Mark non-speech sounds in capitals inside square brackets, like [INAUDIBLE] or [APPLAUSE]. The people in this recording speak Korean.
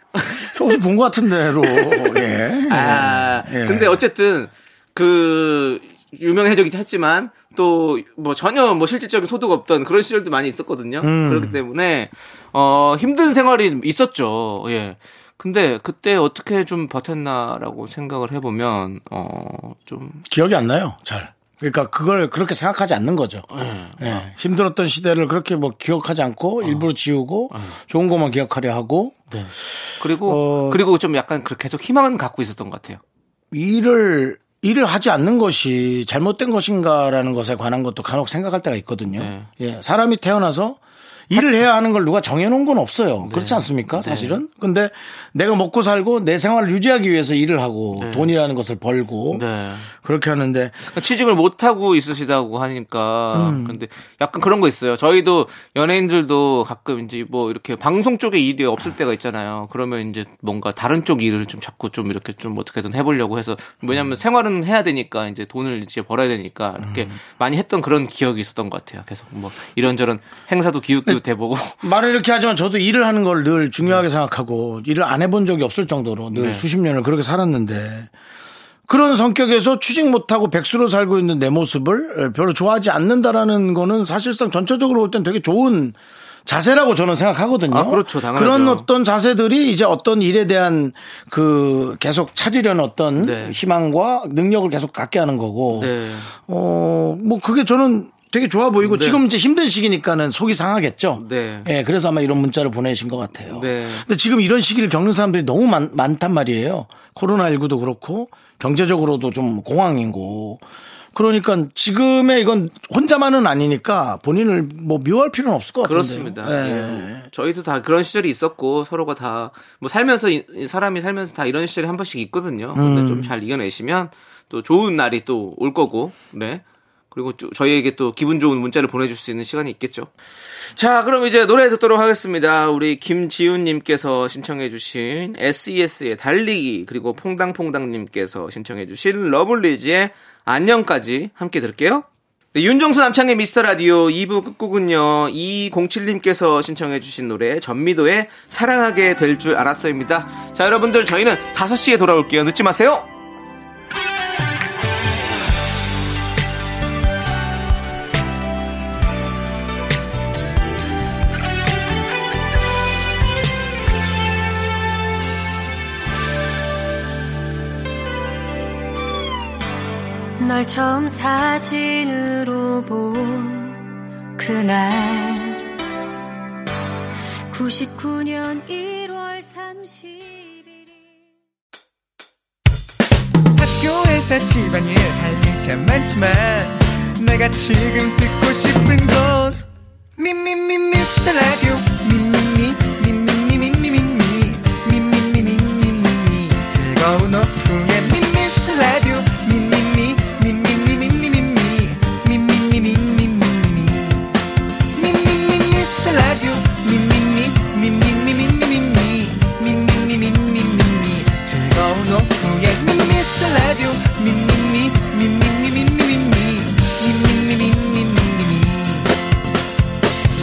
저 어디 본것 같은 [LAUGHS] 데로. 예. 아, 예. 근데 어쨌든 그 유명해지긴 했지만 또 뭐 전혀 뭐 실질적인 소득 없던 그런 시절도 많이 있었거든요. 음. 그렇기 때문에 어 힘든 생활이 있었죠. 예. 근데 그때 어떻게 좀 버텼나라고 생각을 해보면 어좀 기억이 안 나요. 잘. 그러니까 그걸 그렇게 생각하지 않는 거죠. 네. 예. 힘들었던 시대를 그렇게 뭐 기억하지 어. 않고 일부러 지우고 좋은 것만 기억하려 하고 그리고 어. 그리고 좀 약간 그 계속 희망은 갖고 있었던 것 같아요. 일을 일을 하지 않는 것이 잘못된 것인가라는 것에 관한 것도 간혹 생각할 때가 있거든요. 네. 예, 사람이 태어나서 일을 해야 하는 걸 누가 정해놓은 건 없어요. 네. 그렇지 않습니까? 사실은. 근데 내가 먹고 살고 내 생활을 유지하기 위해서 일을 하고 돈이라는 것을 벌고 네. 그렇게 하는데 그러니까 취직을 못 하고 있으시다고 하니까 근데 약간 그런 거 있어요. 저희도 연예인들도 가끔 이제 뭐 이렇게 방송 쪽에 일이 없을 때가 있잖아요. 그러면 이제 뭔가 다른 쪽 일을 좀 자꾸 좀 이렇게 좀 어떻게든 해보려고 해서 왜냐하면 생활은 해야 되니까 이제 돈을 이제 벌어야 되니까 이렇게 많이 했던 그런 기억이 있었던 것 같아요. 계속 뭐 이런저런 행사도 기웃기웃 해보고 말을 이렇게 하지만 저도 일을 하는 걸 늘 중요하게 생각하고 일을 안 해본 적이 없을 정도로 늘 네. 수십 년을 그렇게 살았는데 그런 성격에서 취직 못하고 백수로 살고 있는 내 모습을 별로 좋아하지 않는다라는 거는 사실상 전체적으로 볼 땐 되게 좋은 자세라고 저는 생각하거든요. 아, 그렇죠. 당연하죠. 그런 어떤 자세들이 이제 어떤 일에 대한 그 계속 찾으려는 어떤 네. 희망과 능력을 계속 갖게 하는 거고 네. [LAUGHS] 어, 뭐 그게 저는 되게 좋아 보이고 네. 지금 이제 힘든 시기니까는 속이 상하겠죠. 네. 예, 그래서 아마 이런 문자를 보내신 것 같아요. 네. 근데 지금 이런 시기를 겪는 사람들이 너무 많, 단 말이에요. 코로나19도 그렇고 경제적으로도 좀 공황이고 그러니까 지금의 이건 혼자만은 아니니까 본인을 뭐 미워할 필요는 없을 것 같은데. 그렇습니다. 예. 저희도 다 그런 시절이 있었고 서로가 다 뭐 살면서 이- 이 사람이 살면서 다 이런 시절이 한 번씩 있거든요. 음. 근데 좀 잘 이겨내시면 또 좋은 날이 또 올 거고, 네. 그리고 저- 저희에게 또 기분 좋은 문자를 보내줄 수 있는 시간이 있겠죠. 자, 그럼 이제 노래 듣도록 하겠습니다. 우리 김지훈님께서 신청해주신 SES의 달리기 그리고 퐁당퐁당님께서 신청해주신 러블리즈의 안녕까지 함께 들을게요. 네, 윤정수 남창의 미스터 라디오 2부 끝곡은요, 207님께서 신청해주신 노래, 전미도의 사랑하게 될 줄 알았어입니다. 자, 여러분들, 저희는 5시에 돌아올게요. 늦지 마세요! 널 처음 사진으로 본 그날 99년 1월 30일 학교에서 집안일 할 일 참 많지만 내가 지금 듣고 싶은 건 미미미 미스터 라디오 미미미 미미미 미미미 미미미 미미미 즐거운 오후에 미스터 라디오 미미미 미미미 미미미 미미미 미미미 미미미 미스터 라디오 미미미 미미미 미미미 미미미 미미미 즐거운 오후에 미스터 라디오 미미미 미미미 미미미 미미미 미미미